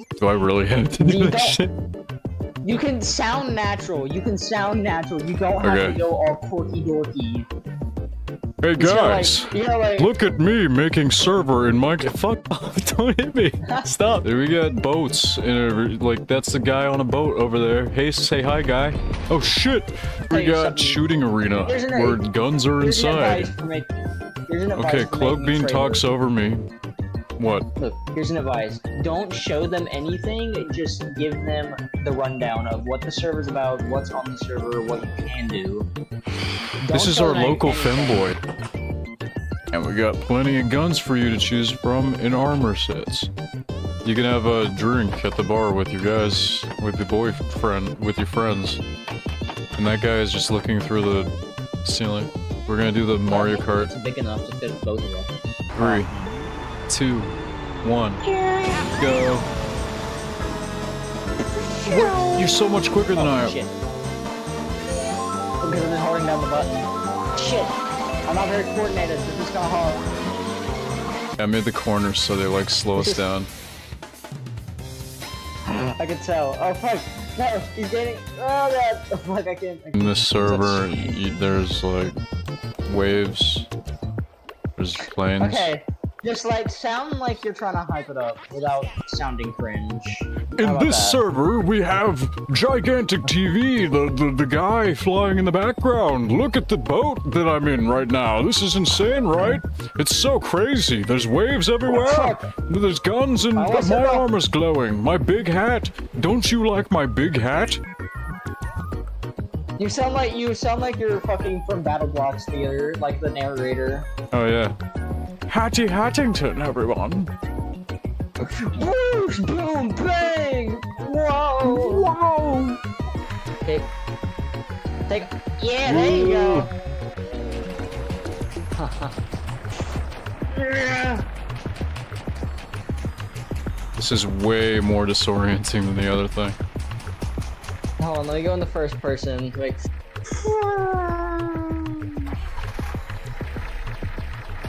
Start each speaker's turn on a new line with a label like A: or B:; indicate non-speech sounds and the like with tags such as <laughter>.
A: Do I really have to do
B: You
A: this shit?
B: You can sound natural. You can sound natural. You don't have
A: Okay.
B: to go all quirky dorky.
A: Hey
B: You're
A: guys,
B: like, you're like,
A: look at me making server in my. <laughs> Fuck off! <laughs> Don't hit me. Stop. There we got boats and like that's the guy on a boat over there. Hey, say hi, guy. Oh shit! We got
B: something.
A: shooting arena where guns are inside.
B: advice for make- here's an advice
A: Okay,
B: for
A: Cloak Bean
B: trailer.
A: talks over me. What?
B: Look, here's an advice. Don't show them anything, just give them the rundown of what the server's about, what's on the server, what you can do.
A: This is our local femboy. And we got plenty of guns for you to choose from in armor sets. You can have a drink at the bar with your guys, with your boyfriend, with your friends. And that guy is just looking through the ceiling. We're gonna do the Mario Kart.
B: It's big enough to fit both of them.
A: Three, two, one, go. What? You're so much quicker than I
B: Oh,
A: am.
B: shit. Because been holding down the button. Shit. I'm not very coordinated. This is kinda hard.
A: I made the corners so they like slow us down.
B: I can tell. Oh fuck. No, he's getting. Oh god. Oh, fuck, I can't. I
A: In
B: can't.
A: this server, there's like waves. There's planes.
B: Okay. Just like sound like you're trying to hype it up without sounding cringe.
A: In this
B: that?
A: server, we have gigantic TV, the, the the guy flying in the background. Look at the boat that I'm in right now. This is insane, right? It's so crazy. There's waves everywhere. There's guns and my armor's glowing. My big hat. Don't you like my big hat?
B: You sound like you sound like you're fucking from Battle Blocks Theater, like the narrator.
A: Oh yeah. Hatty Hattington, everyone.
B: Whoosh, boom, bang! Whoa!
A: Wow.
B: Take, take, yeah, there you go. Yeah. <laughs>
A: This is way more disorienting than the other thing.
B: Hold on, let me go in the first person. Like,